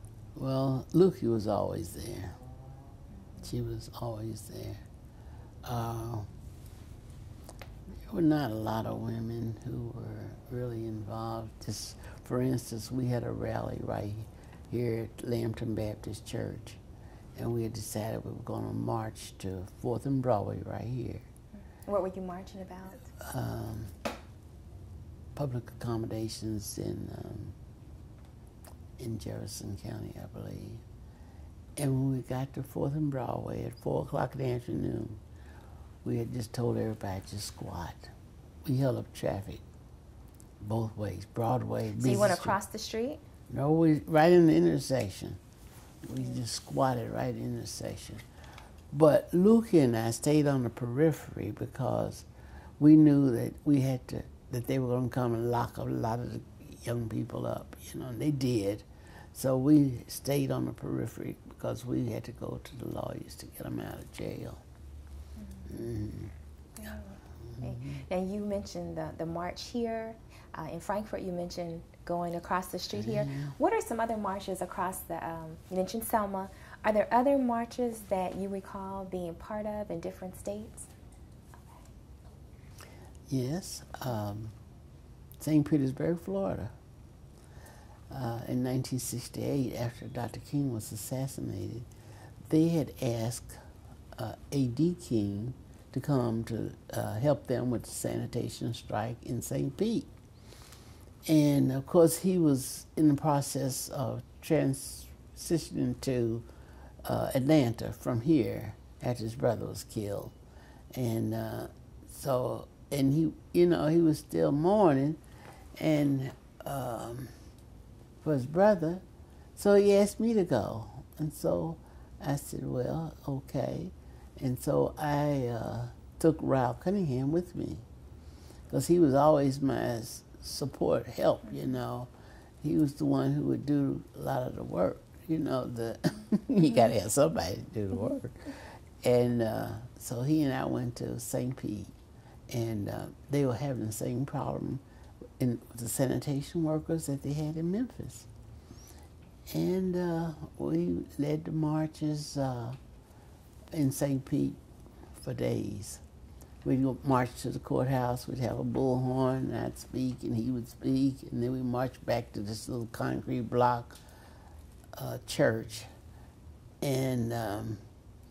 Well, Lucy was always there. She was always there. Uh, there were not a lot of women who were really involved. Just for instance, we had a rally right here at Lampton Baptist Church, and we had decided we were going to march to Fourth and Broadway right here. What were you marching about? Um, public accommodations and um, in Jefferson County, I believe. And when we got to Fourth and Broadway at four o'clock in the afternoon, we had just told everybody to squat. We held up traffic both ways, Broadway. So you went Street. across the street? No, we right in the intersection. We just squatted right in the intersection. But Luke and I stayed on the periphery because we knew that we had to that they were going to come and lock a lot of the young people up, you know, and they did. So we stayed on the periphery because we had to go to the lawyers to get them out of jail. Mm-hmm. And you mentioned the, the march here uh, in Frankfort. You mentioned going across the street here. What are some other marches across the? Um, you mentioned Selma. Are there other marches that you recall being part of in different states? Yes, um, St. Petersburg, Florida. Uh, in 1968, after Dr. King was assassinated, they had asked uh, A.D. King to come to uh, help them with the sanitation strike in St. Pete. And of course, he was in the process of transitioning to uh, Atlanta from here after his brother was killed. And uh, so, and he, you know, he was still mourning and um, for his brother. So he asked me to go. And so I said, well, okay. And so I uh, took Raoul Cunningham with me because he was always my support, help, you know. He was the one who would do a lot of the work, you know, the you got to have somebody to do the work. And uh, so he and I went to St. Pete, and uh, they were having the same problem in the sanitation workers that they had in Memphis. And uh, we led the marches uh, in St. Pete for days. We'd march to the courthouse, we'd have a bullhorn, and I'd speak, and he would speak, and then we marched back to this little concrete block uh, church. And, um,